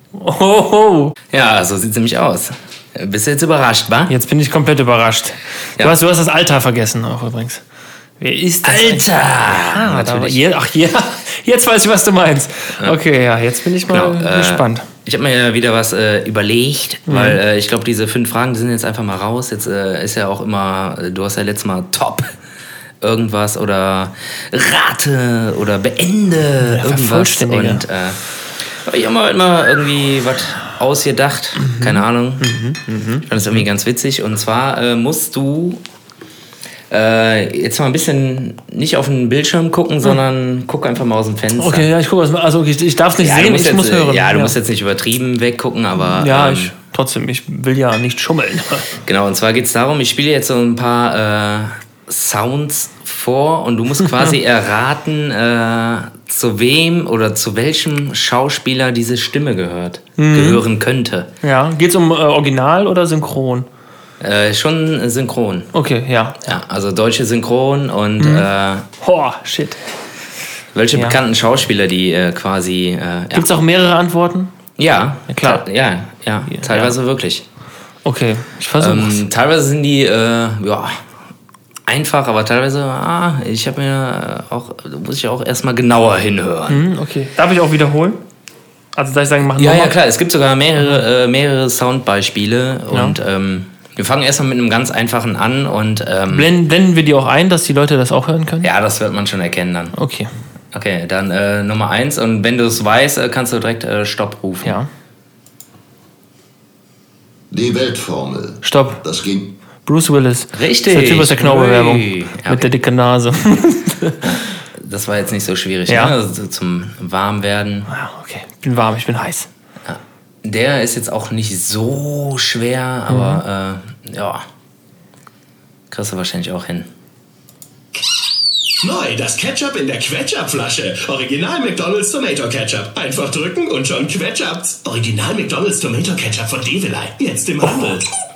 Oh, oh, oh. Ja, so sieht's nämlich aus. Bist du jetzt überrascht, wa? jetzt bin ich komplett überrascht. Du, Ja. hast, du hast das Alter vergessen auch übrigens. Wer ist das? Alter! Ah, da, war- Natürlich. je, ach ja, jetzt weiß ich, was du meinst. Okay, ja, jetzt bin ich mal Genau, äh, gespannt. Mhm. Ich habe mir ja wieder was äh, überlegt, weil äh, ich glaube, diese fünf Fragen die sind jetzt einfach mal raus. Jetzt äh, ist ja auch immer, du hast ja letztes Mal top irgendwas oder rate oder beende irgendwas. vervollständige. Und äh, hab ich habe mir heute mal irgendwie was ausgedacht, Mhm. keine Ahnung. Ich fand das irgendwie ganz witzig. Und zwar äh, musst du äh, jetzt mal ein bisschen nicht auf den Bildschirm gucken, sondern guck einfach mal aus dem Fenster. Mhm. Okay, ja, ich gucke mal. Also okay, ich, ich darf es nicht Ja, du sehen, musst ich jetzt, muss äh, hören. Ja, du musst jetzt nicht übertrieben weggucken, aber ja ähm, ich, trotzdem, ich will ja nicht schummeln. genau, und zwar geht es darum, ich spiele jetzt so ein paar äh, Sounds vor und du musst quasi erraten, äh, zu wem oder zu welchem Schauspieler diese Stimme gehört, Mhm. gehören könnte. ja, geht's um äh, Original oder Synchron? Äh, schon synchron. Okay, ja. Ja, also deutsche Synchron und äh, Ho, shit. welche Mhm. Ja. bekannten Schauspieler, die äh, quasi. Äh, ja. Gibt's auch mehrere Antworten? ja, klar. te- Ja, ja, teilweise wirklich. Okay, ich versuche. Ähm, teilweise sind die äh, ja, einfach, aber teilweise, ah, ich habe mir äh, auch, muss ich auch erstmal genauer hinhören. Hm, Okay. Darf ich auch wiederholen? Also darf ich sagen, machen Ja, ja, nochmal? klar, es gibt sogar mehrere, äh, mehrere Soundbeispiele Ja. und ähm, wir fangen erstmal mit einem ganz einfachen an und ähm, Blenden, blenden wir die auch ein, dass die Leute das auch hören können? ja, das wird man schon erkennen dann. Okay. Okay, dann äh, Nummer eins und wenn du es weißt, äh, kannst du direkt äh, Stopp rufen. Ja. Die Weltformel. Stopp. Das ging. Bruce Willis. Richtig. Das ist der Typ aus der Knorrbewerbung. Ui. Ja, Mit der dicken Nase. Das war jetzt nicht so schwierig, Ja. ne? Also zum Warmwerden. Ah, okay. Ich bin warm, ich bin heiß. Ja. Der ist jetzt auch nicht so schwer, aber Mhm. äh, ja. Kriegst du wahrscheinlich auch hin. Neu, das Ketchup in der Quetschupflasche. Original McDonald's Tomato Ketchup. Einfach drücken und schon Quetschup's. Original McDonald's Tomato Ketchup von Develei. Jetzt im Handel.